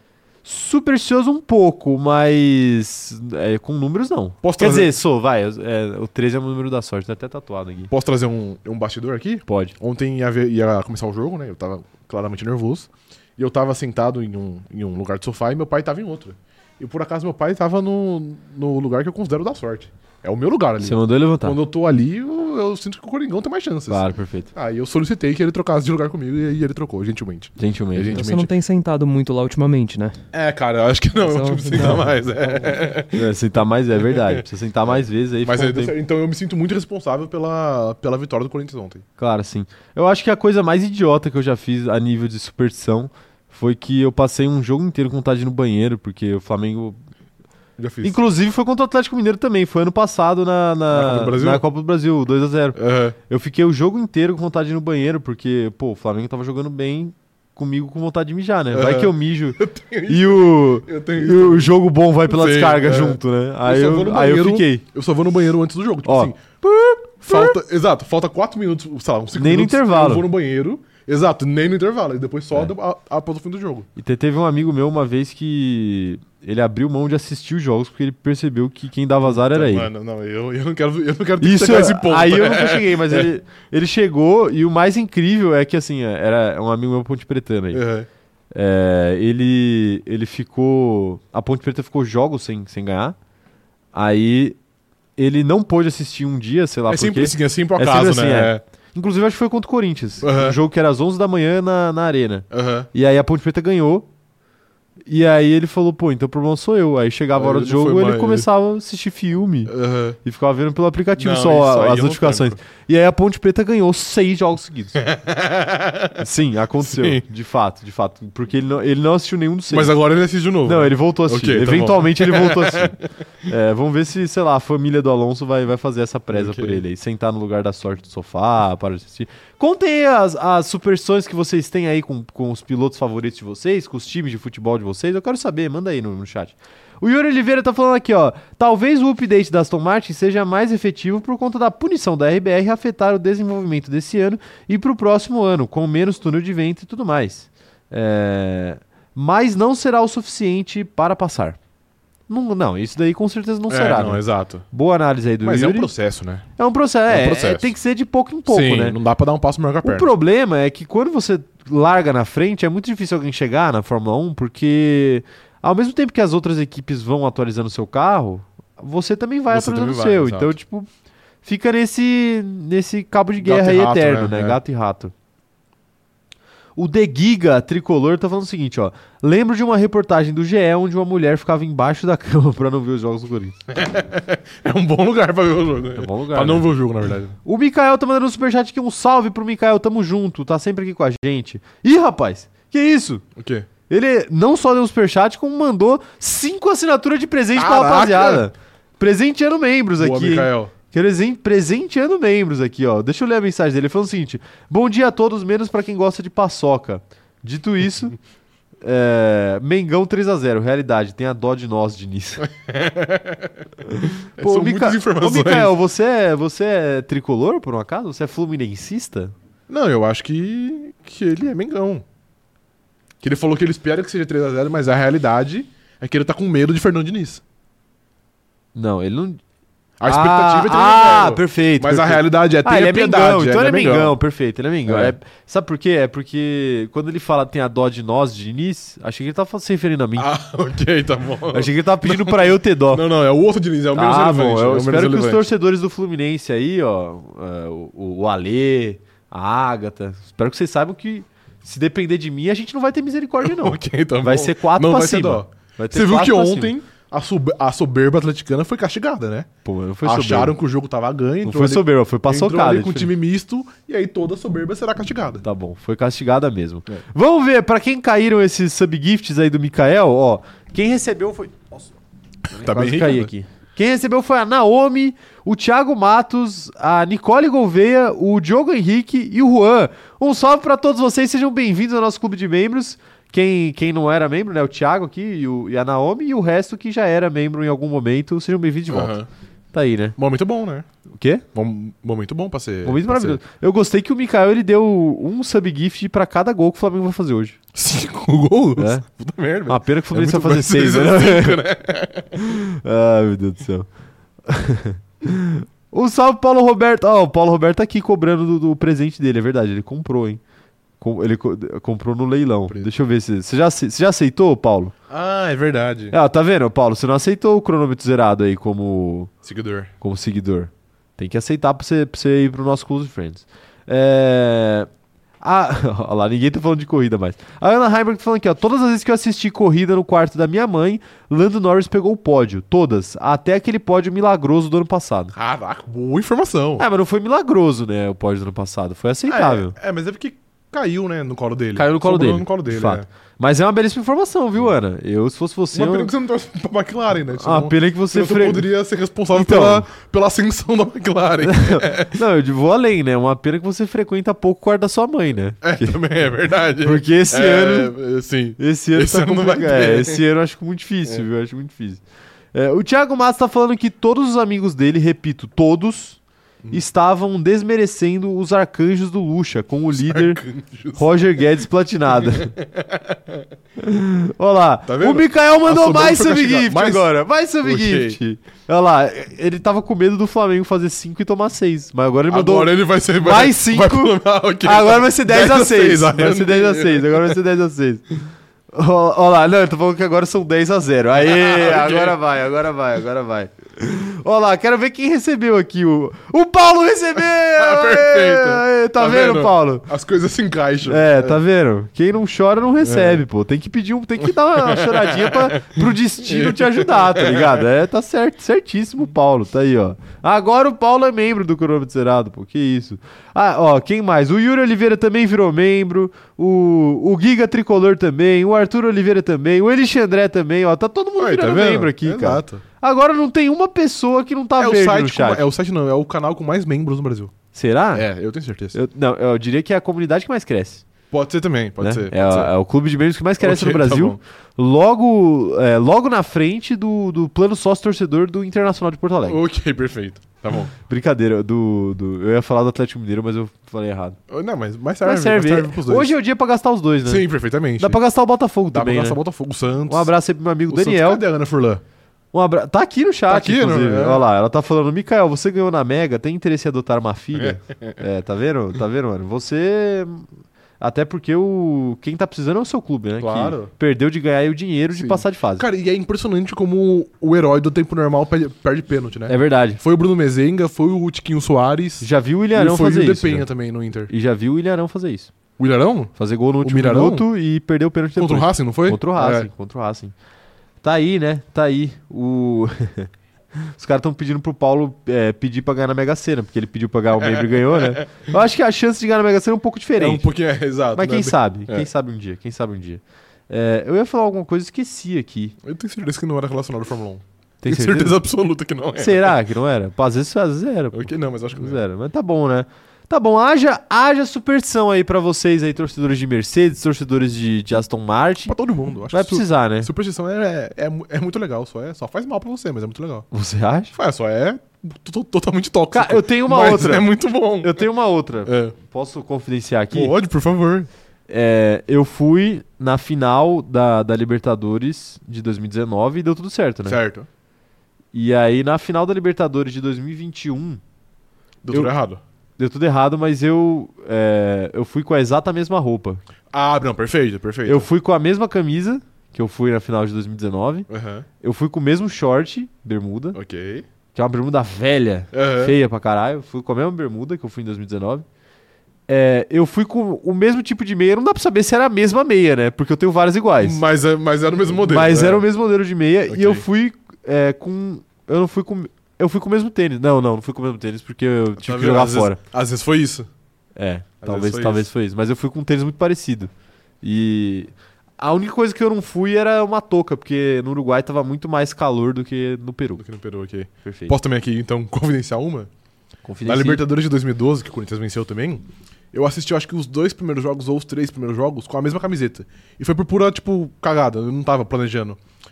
Supersticioso um pouco, mas é, com números não. Posso Quer trazer- dizer, sou, vai. é, o 13 é o número da sorte, tá até tatuado aqui. Posso trazer um, um bastidor aqui? Pode. Ontem ia, ver- ia começar o jogo, né? Eu tava claramente nervoso. E eu tava sentado em um, em um lugar de sofá e meu pai tava em outro. E por acaso meu pai tava no, no lugar que eu considero da sorte. É o meu lugar ali. Você mandou ele levantar. Quando eu tô ali, eu, eu sinto que o Coringão tem mais chances. Tá. Claro, perfeito. Aí eu solicitei que ele trocasse de lugar comigo e aí ele trocou, gentilmente. Gentilmente. É, né? gente- Então Você não tem sentado muito lá ultimamente, né? É, cara, eu acho que não, Mas eu é um- tipo, sei lá não. mais. é. É, sentar mais, é verdade. Precisa sentar mais vezes aí. Mas fica um aí deu tempo. certo. então eu me sinto muito responsável pela, pela vitória do Corinthians ontem. Claro, sim. Eu acho que a coisa mais idiota que eu já fiz a nível de superstição foi que eu passei um jogo inteiro com vontade de ir no banheiro, porque o Flamengo. Já fiz. Inclusive foi contra o Atlético Mineiro também, foi ano passado na, na, Na Copa do Brasil? na Copa do Brasil, 2 a 0 Aham. Eu fiquei o jogo inteiro com vontade de ir no banheiro, porque, pô, o Flamengo tava jogando bem comigo com vontade de mijar, né? Vai Aham. que eu mijo e o, Eu tenho e o jogo bom vai pela Sim, descarga é. junto, né? Aí só eu, vou no aí eu banheiro- fiquei. Eu só vou no banheiro antes do jogo. Tipo Ó. assim. Falta, exato, falta 4 minutos, sei lá, uns 5 Nem no minutos. intervalo. Eu vou no banheiro. Exato, nem no intervalo. E depois só É. do- a- após o fim do jogo. E te- teve um amigo meu uma vez que ele abriu mão de assistir os jogos porque ele percebeu que quem dava azar era ele. Mano, não, eu, eu não quero, eu não quero ter que Isso, é- chegar a esse ponto. É. aí eu nunca cheguei, mas ele, ele chegou e o mais incrível é que, assim, era um amigo meu ponte pretano aí. É. É, ele, ele ficou. A Ponte Preta ficou jogos sem, sem ganhar. Aí ele não pôde assistir um dia, sei lá É por sempre quê. assim, é sempre o É sempre acaso, assim, né? é. Inclusive, acho que foi contra o Corinthians. Aham. Um jogo que era às 11 da manhã na, na arena. É. Aham. E aí a Ponte Preta ganhou. E aí ele falou, pô, então o problema sou eu. Aí chegava a Aí hora ele do não foi jogo, ele mais, começava a assistir filme. Aham. E ficava vendo pelo aplicativo Não, só isso a- aí eu as não notificações. E aí a Ponte Preta ganhou seis jogos seguidos. Sim, aconteceu. Sim. De fato, de fato. Porque ele não, ele não assistiu nenhum dos seis. Mas agora ele assiste de novo. Não, né? ele voltou a assistir. Ok, tá bom. Eventualmente ele voltou a assistir. É, vamos ver se, sei lá, a família do Alonso vai, vai fazer essa presa Ok. por ele aí. Sentar no lugar da sorte do sofá, para de assistir. Contem aí as, as superstições que vocês têm aí com, com os pilotos favoritos de vocês, com os times de futebol de vocês. Eu quero saber, manda aí no, no chat. O Yuri Oliveira tá falando aqui, ó. Talvez o update da Aston Martin seja mais efetivo por conta da punição da RBR afetar o desenvolvimento desse ano e pro próximo ano, com menos túnel de vento e tudo mais. É, Mas não será o suficiente para passar. Não, não, isso daí com certeza não É, será. Não, né? exato. Boa análise aí do Mas é um Yuri. processo, né? É um processo. é um é, processo. é, tem que ser de pouco em pouco, Sim, né? não dá pra dar um passo maior que a O perna. problema é que quando você larga na frente, é muito difícil alguém chegar na Fórmula 1, porque ao mesmo tempo que as outras equipes vão atualizando seu carro, você também vai Você atualizando o também vai, seu. exato. então, tipo, fica nesse, nesse cabo de Gato guerra e aí rato, eterno, né? né? É. Gato e rato. O The Giga Tricolor tá falando o seguinte, ó. Lembro de uma reportagem do GE onde uma mulher ficava embaixo da cama pra não ver os jogos do Corinthians. É um bom lugar pra ver o jogo. É né? um bom lugar. Pra né? não ver o jogo, na verdade. O Mikael tá mandando um superchat aqui. Um salve pro Mikael, tamo junto, tá sempre aqui com a gente. Ih, rapaz, que isso? O quê? Ele não só deu um superchat, como mandou cinco assinaturas de presente pra Caraca! rapaziada. Presenteando membros Boa, aqui. hein? Mikael. Presen- Presenteando membros aqui, ó. Deixa eu ler a mensagem dele. Ele falou o seguinte: Bom dia a todos, menos pra quem gosta de paçoca. Dito isso, é, Mengão 3x0. Realidade, tem a dó de nós, Diniz. São Mica- muitas informações. Ô, Mikael, você é, você é tricolor, por um acaso? Você é fluminensista? Não, eu acho que, que ele é Mengão. Que ele falou que ele espera que seja 3x0, mas a realidade é que ele tá com medo de Fernando Diniz. Não, ele não. A ah, expectativa é 3x0. Ah, perfeito. mas a perfeito. realidade é ter Ah, ele é piedade. mengão, então ele é mengão. perfeito, ele é mengão. É. É, sabe por quê? É porque quando ele fala tem a dó de nós, de Diniz, achei que ele tava se referindo a mim. Ah, ok, tá bom. Achei que ele tava pedindo pra eu ter dó. Não, não, é o outro Diniz, é o menos ah, relevante. bom, é o eu menos espero que os relevante. torcedores do Fluminense aí, ó, é, o, o Alê, a Ágata, espero que vocês saibam que se depender de mim, a gente não vai ter misericórdia, não. Ok, tá Vai bom. ser quatro não pra vai ser cima. dó. Vai ter Você viu quatro que pra cima. ontem a, sob- a soberba atleticana foi castigada, né? Pô, não foi Acharam soberbo. que o jogo tava ganho, Não entrou foi ali- soberbo, foi entrou ali paçocada. com é o time misto, e aí toda soberba será castigada. Tá bom, foi castigada mesmo. É. Vamos ver, pra quem caíram esses subgifts aí do Mikael, ó, quem recebeu foi. Nossa, Tá quase bem caí rico, aqui. Quem recebeu foi a Naomi, o Thiago Matos, a Nicole Gouveia, o Diogo Henrique e o Juan. Um salve pra todos vocês, sejam bem-vindos ao nosso clube de membros. Quem, quem não era membro, né? O Thiago aqui e, o- e a Naomi, e o resto que já era membro em algum momento, sejam bem-vindos de volta. Aham. Tá aí, né? Momento bom, né? O quê? Mom- Momento bom pra ser. Momento pra é ser- maravilhoso. Eu gostei que o Mikael ele deu um sub-gift pra cada gol que o Flamengo vai fazer hoje. Cinco gols? É. Puta merda. Ah, pena que o É Fluminense muito vai fazer bom, seis, né? cinco, né? Ai, meu Deus do céu. um salve, Paulo Roberto. Ó, o Paulo Roberto tá aqui cobrando do, do presente dele, é verdade. Ele comprou, hein? Com- ele co- comprou no leilão. Preto. Deixa eu ver se. Você já, ace- você já aceitou, Paulo? Ah, é verdade. Ah, tá vendo, Paulo? Você não aceitou o cronômetro zerado aí como, Seguidor. como seguidor. Tem que aceitar pra você, pra você ir pro nosso Close Friends. É. Ah, olha lá, ninguém tá falando de corrida mais. A Ana Heimberg tá falando aqui, ó. Todas as vezes que eu assisti corrida no quarto da minha mãe, Lando Norris pegou o pódio. Todas. Até aquele pódio milagroso do ano passado. Caraca, Ah, boa informação. Ah, mas não foi milagroso, né? O pódio do ano passado. Foi aceitável. É, é, mas é porque caiu, né, no colo dele. É, Caiu no colo Sobrou dele, no colo dele, de fato. é. Mas é uma belíssima informação, viu, Ana? Eu, se fosse você. Uma pena Eu... que você não torce pra McLaren, né? Ah, Senão- pena que senão você você fre- poderia ser responsável Então. pela, pela ascensão da McLaren. Não, eu vou além, né? Uma pena que você frequenta pouco o quarto da sua mãe, né? é, também é verdade. Porque esse É, ano. Sim. Esse ano Esse tá ano não vai complicado. É, ter. esse ano eu acho muito difícil, viu? Eu Acho muito difícil. É, o Thiago Massa tá falando que todos os amigos dele, repito, todos, Hum. estavam desmerecendo os arcanjos do Lucha com o líder Arcanjos. Roger Guedes platinada. Olha lá. Tá vendo? o Mikael mandou Assobrou mais pra castigar. sub-gift Mais? agora. Mais Puxei. sub-gift. Olha lá. Ele tava com medo do Flamengo fazer 5 e tomar 6. Mas agora ele mandou. Agora ele vai ser... vai- Mais cinco. Vai, pular, ok. Agora vai ser 10 tá a 6. ah, Vai ser 10 a 6. Agora vai ser 10 a 6. Olha lá, não, eu tô falando que agora são 10 a 0. Aê, agora vai, agora vai, agora vai. Olha lá, quero ver quem recebeu aqui. O, o Paulo recebeu! Aê, perfeito. aê, Ah, tá, Tá vendo, vendo? Paulo? As coisas se encaixam. É, tá vendo? Quem não chora não recebe, É. pô. Tem que pedir um, tem que dar uma choradinha pra, pro destino te ajudar, tá ligado? É, tá certo, certíssimo, Paulo. Tá aí, ó. Agora o Paulo é membro do Cronômetro Zerado, pô. Que isso. Ah, ó, quem mais? O Yuri Oliveira também virou membro. O, o Giga Tricolor também. O Arthur Oliveira também. O Alexandré também, ó. Tá todo mundo Aí, virando membro aqui, cara. Exato. Agora não tem uma pessoa que não tá é, o verde no site com- chat. Ah. é o site não, é o canal com mais membros no Brasil. Será? É, eu tenho certeza. Eu- não, eu diria que é a comunidade que mais cresce. Pode ser também, pode né? ser. é, pode a- ser. é o clube de membros que mais cresce Ok, no tá Brasil. bom. logo, é, logo na frente do, do plano sócio-torcedor do Internacional de Porto Alegre. Ok, perfeito. Tá bom. Brincadeira, do, do- eu ia falar do Atlético Mineiro, mas eu falei errado. Não, mas mais serve, Mas serve. mais serve pros dois. Hoje é o dia pra gastar os dois, né? Sim, perfeitamente. Dá pra gastar o Botafogo Dá pra também, gastar né? Botafogo, o Santos. Um abraço aí pro meu amigo O Daniel. Santos, cadê a Ana Furlan? Um abra... Tá aqui no chat, Tá aqui, inclusive. né? É. Olha lá, ela tá falando, Mikael, você ganhou na Mega, tem interesse em adotar uma filha? é, tá vendo? Tá vendo, mano? Você... Até porque o... quem tá precisando é o seu clube, né? Que Claro. perdeu de ganhar e o dinheiro de Sim. passar de fase. Cara, e é impressionante como o herói do tempo normal perde, perde pênalti, né? É verdade. Foi o Bruno Mezenga, foi o Tiquinho Soares. Já vi o Ilharão e foi fazer o isso. né? Depenha já. também no Inter. E já vi o Ilharão fazer isso. O Ilharão? Fazer gol no último Ilharão? minuto e perder o pênalti Contra o depois. Racing, não foi? Contra o Racing, É. contra o Racing. Tá aí, né? Tá aí. O... Os caras estão pedindo pro Paulo é, pedir pra ganhar na Mega Sena, porque ele pediu pra ganhar o membro e ganhou, né? Eu acho que a chance de ganhar na Mega Sena é um pouco É, um diferente. pouquinho, é, exato. Mas né? quem sabe? É. Quem sabe um dia? Quem sabe um dia? É, eu ia falar alguma coisa e esqueci aqui. Eu tenho certeza que não era relacionado à Fórmula 1. Tem tenho certeza? absoluta que não era. Será que não era? Pô, às vezes, às vezes era. pô. Ok, não, mas acho que não é. era. Zero. Mas tá bom, né? Tá bom, haja, haja superstição aí pra vocês aí, torcedores de Mercedes, torcedores de, de Aston Martin. Pra todo mundo. Acho Vai que su- precisar, né? Superstição é, é, é mu- é muito legal, só, é, só faz mal pra você, mas é muito legal. Você acha? É, só é to- totalmente tóxico. Cara, eu tenho uma mas outra. É muito bom. Eu tenho uma outra. É. Posso confidenciar aqui? Pode, por favor. É, eu fui na final da, da Libertadores de 2019 e deu tudo certo, né? Certo. E aí, na final da Libertadores de 2021, Deu Eu- tudo errado. um, deu tudo errado, mas eu, é, eu fui com a exata mesma roupa. Ah, não, perfeito, perfeito. Eu fui com a mesma camisa que eu fui na final de 2019. Aham, Eu fui com o mesmo short, bermuda, ok. que é uma bermuda velha, Aham. feia pra caralho. Fui com a mesma bermuda que eu fui em 2019. É, eu fui com o mesmo tipo de meia. Não dá pra saber se era a mesma meia, né? Porque eu tenho várias iguais. Mas, é- mas era o mesmo modelo. Mas né? era o mesmo modelo de meia e Ok. eu fui é, com. Eu não fui com. Eu fui com o mesmo tênis. Não, não, não fui com o mesmo tênis porque eu tive Tá que vendo? tipo, jogar às fora. Vezes, às vezes foi isso. É, Às talvez, vezes foi talvez isso. foi isso. Mas eu fui com um tênis muito parecido. E a única coisa que eu não fui era uma touca, porque no Uruguai tava muito mais calor do que no Peru. Do que no Peru, ok. Perfeito. Posso também aqui, então, confidenciar uma? Na Confidencia. Libertadores de 2012, que o Corinthians venceu também, eu assisti, acho que os dois primeiros jogos ou os três primeiros jogos com a mesma camiseta. E foi por pura, tipo, cagada. Eu não tava planejando.